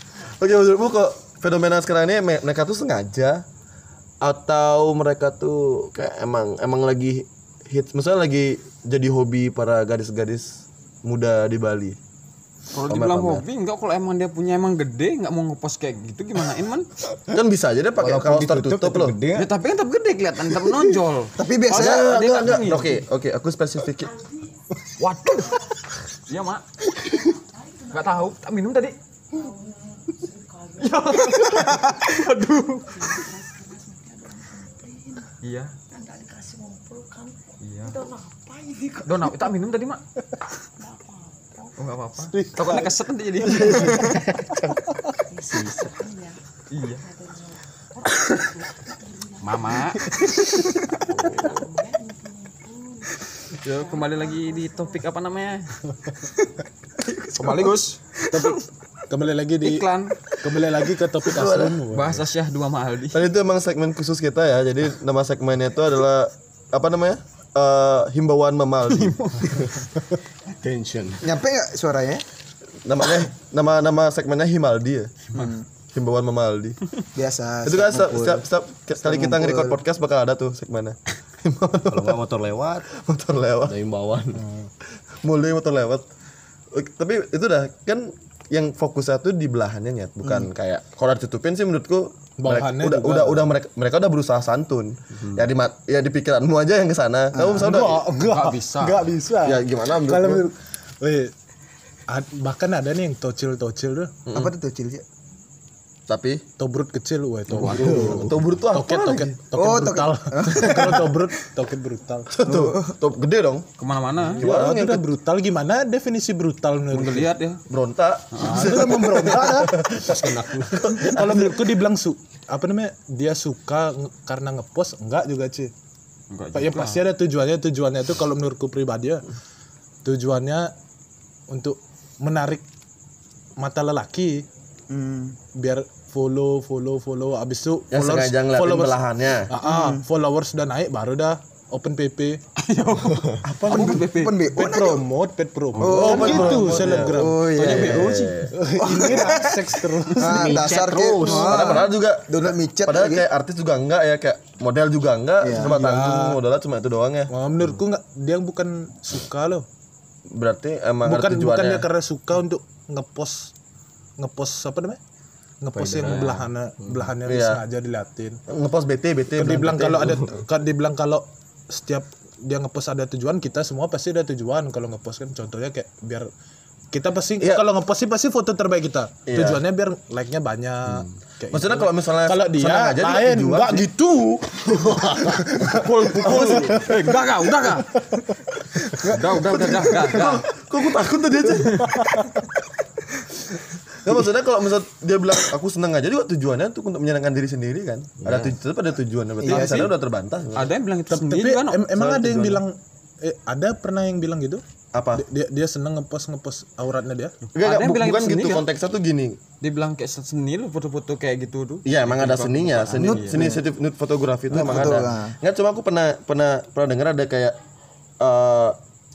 Oke, menurutmu kok fenomena sekarang ini me- mereka tuh sengaja atau mereka tuh kayak emang emang lagi hits, misalnya lagi jadi hobi para gadis-gadis muda di Bali. Kalau dibilang hobi enggak kalau emang dia punya emang gede enggak mau ngepost kayak gitu gimana man? Kan bisa aja dia pakai kaos tertutup loh. Ya tapi kan tetap gede kelihatan tetap nonjol. Iya. tapi biasanya Padahal dia kan Enggak, enggak enggak. tinggi. Oke, oke, aku spesifikin. Waduh. Iya, Mak. Enggak tahu, tak minum tadi. Ya. Aduh. Iya. Iya. Donat, tak minum tadi, Mak. Oh, enggak apa-apa. Takutnya keset nanti jadi. Iya. Mama. Yo, kembali lagi di topik apa namanya? kembali Gus. Tapi kembali lagi di Iklan. kembali lagi ke topik aslimu. Bahasa Syah dua mahal di. Tadi itu emang segmen khusus kita ya. Jadi nama segmennya itu adalah apa namanya? Eh, himbauan Mamaldi. Tension. nyampe nggak suaranya namanya nama nama segmennya Himaldi ya. Himbauan Mamaldi. biasa Itu kan setiap, setiap, setiap kali kita nge-record podcast bakal ada tuh segmennya. Kalau nggak motor lewat, motor lewat. ada himbauan. Mulai motor lewat. Oke, Tapi itu dah kan yang fokusnya tuh di belahannya nyet, bukan kayak kalau ditutupin sih menurutku Mereka, Bawahannya udah, Hmm. juga. Hmm. udah udah mereka mereka udah berusaha santun. Ya di mat- ya di pikiranmu aja yang ke sana. Kamu misalnya udah Ah. Enggak, enggak, Nggak bisa. Enggak bisa. Ya, gimana menurut Kalau lu? menurut- Weh, ad- bahkan ada nih yang tocil-tocil tuh, Apa Mm. tuh tuh cilnya? tapi tobrut kecil, weh, tobrut. tobur tuh apa Toket, lagi? toket, toket Oh, brutal. Kalau tobrut, toket brutal. Tuh, top gede dong. Kemana-mana. Wah, Gimana itu yang udah brutal gimana definisi brutal menurut lu? Ngeliat ya. berontak? Ah, itu udah memberontak ya. Kalau menurutku dibilang su apa namanya dia suka nge- karena ngepost enggak juga sih. Enggak Ya pasti ada tujuannya tujuannya itu kalau menurutku pribadi ya tujuannya untuk menarik mata lelaki Hmm. biar follow follow follow abis itu Yang followers- sengaja ngeliatin followers- belahannya. Ah, ah, followers udah naik baru dah open PP Apa pen pen BO pet promote pet promote oh, kan gitu selebgram Oh iya. iya. ini dah seks terus Ah, dasar terus. Padahal, padahal juga Download micet Padahal lagi. kayak artis juga enggak ya, kayak model juga enggak, cuma tanggung modalnya cuma itu doang ya. Wah, menurutku nggak dia bukan suka loh Berarti emang ya? ada bukan bukan tujuannya. dia karena suka untuk ngepost ngepost apa namanya ngepost yang belahannya belahannya Iya. sengaja diliatin Ngepost BT BT. Kalau bilang dibilang BT. kalau ada kan dibilang kalau setiap dia ngepost ada tujuan kita semua pasti ada tujuan kalau ngepost kan contohnya kayak biar kita pasti Iya. kalau ngepost sih pasti foto terbaik kita Iya. tujuannya biar like nya banyak kayak gitu. Maksudnya kalau misalnya kalau dia senang aja dia lain tujuan nggak sih. gitu pukul pukul Eh, udah gak, udah gak. Udah, udah, udah, udah, udah, udah. Kok aku takut tadi aja? Nggak, maksudnya kalau misal dia bilang aku seneng aja juga tujuannya untuk untuk menyenangkan diri sendiri kan. Ada tujuan tetap ada tujuannya berarti Iya alasannya udah terbantah. sebenarnya. Ada yang bilang itu tapi sendiri kan. em- emang ada yang bilang eh, ada pernah yang bilang gitu Apa? Dia- dia dia seneng ngepost ngepost auratnya dia Enggak, Ada yang enggak, bu- bilang bukan itu gitu sendiri. konteksnya tuh gini. Dia bilang kayak seni loh foto-foto kayak gitu tuh. Iya, emang ada seninya, seni seni sensitif nude fotografi itu emang foto, ada. ah. Enggak cuma aku pernah pernah pernah dengar ada kayak eh